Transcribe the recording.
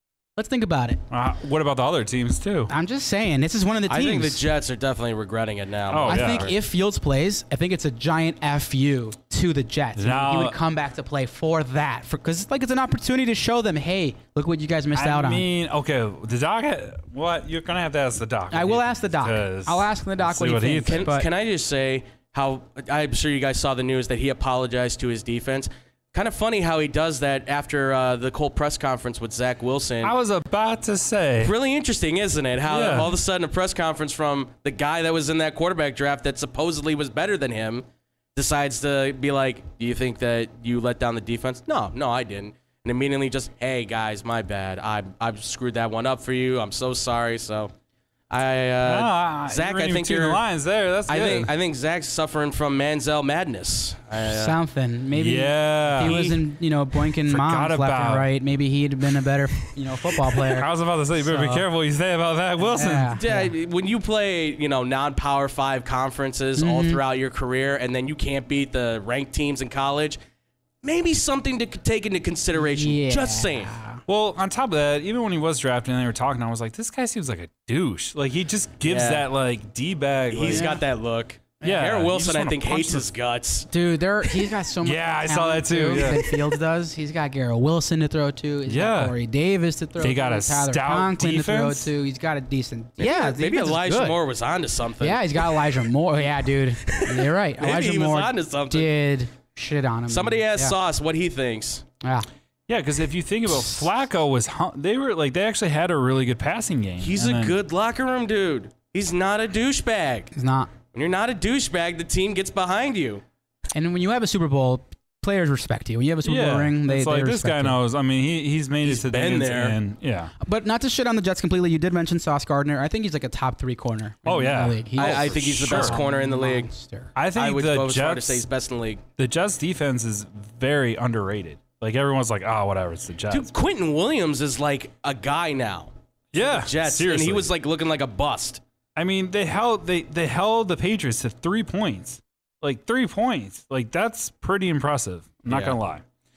Let's think about it. Uh, what about the other teams too? I'm just saying, this is one of the I teams. think the Jets are definitely regretting it now. Oh, I yeah. think if Fields plays, I think it's a giant FU to the Jets. Now- he would come back to play for that, because like it's an opportunity to show them, hey, look what you guys missed out I on. mean, okay, the doc. What you're gonna have to ask the doc. I will ask the doc. I'll ask the doc what he thinks. Can, But- can I just say how I'm sure you guys saw the news that he apologized to his defense. Kind of funny how he does that after uh, the Cole press conference with Zach Wilson. I was about to say. really interesting, isn't it? How Yeah. all of a sudden a press conference from the guy that was in that quarterback draft that supposedly was better than him decides to be like, "Do you think that you let down the defense?" No, no, I didn't. And immediately just, "Hey guys, my bad. I I screwed that one up for you. I'm so sorry." So, I uh, Ah, Zach, you were I in think between you're. the lines there. That's I good. think I think Zach's suffering from Manziel madness. I, uh, something. Maybe Yeah. if he wasn't, you know, boinking Forgot moms left and about- right. Maybe he'd been a better, you know, football player. I was about to say, you better be So- careful what you say about that Wilson. Yeah. yeah, when you play, you know, non-power five conferences all Mm-hmm. throughout your career, and then you can't beat the ranked teams in college, maybe something to c- take into consideration. Yeah. Just saying. Well, on top of that, even when he was drafted and they were talking, I was like, this guy seems like a douche. Like he just gives Yeah. that like d bag. Like, he's got that look. Yeah, Aaron you Wilson, just I wanna think, punch hates the- his guts. Dude, there he's got so much. Yeah, I saw that talent, too, yeah. Than Fields does. He's got Garrett Wilson to throw to. He's Yeah. got Corey Davis to throw. They got to, a Tyler stout Conklin defense? to throw to. He's got a decent. yeah, maybe defense is Elijah good. Moore was onto something. Yeah, he's got Elijah Moore. Yeah, dude, you're right. Elijah he was Moore onto something. did shit on him. Somebody asked yeah. Sauce what he thinks. Yeah. yeah, because if you think about Flacco was hum- they were like they actually had a really good passing game. He's And a then- good locker room dude. He's not a douchebag. he's not. When you're not a douchebag, the team gets behind you. And when you have a Super Bowl, players respect you. When you have a Super yeah. Bowl ring, they, it's they like respect this guy you. knows. I mean, he he's made it to been the end, there. and yeah, But not to shit on the Jets completely, you did mention Sauce Gardner. I think he's like a top three corner. Oh, in the yeah. league. He's I, I a think he's the sure. Mm-hmm. best corner in the league. monster. I think I would go the as far to say Jets he's best in the league. the Jets defense is very underrated. Like everyone's like, oh, whatever, it's the Jets. Dude, Quentin Williams is like a guy now. yeah, Jets, seriously. and he was like looking like a bust. I mean, they held they they held the Patriots to three points, like three points. Like that's pretty impressive. I'm not Yeah. gonna lie.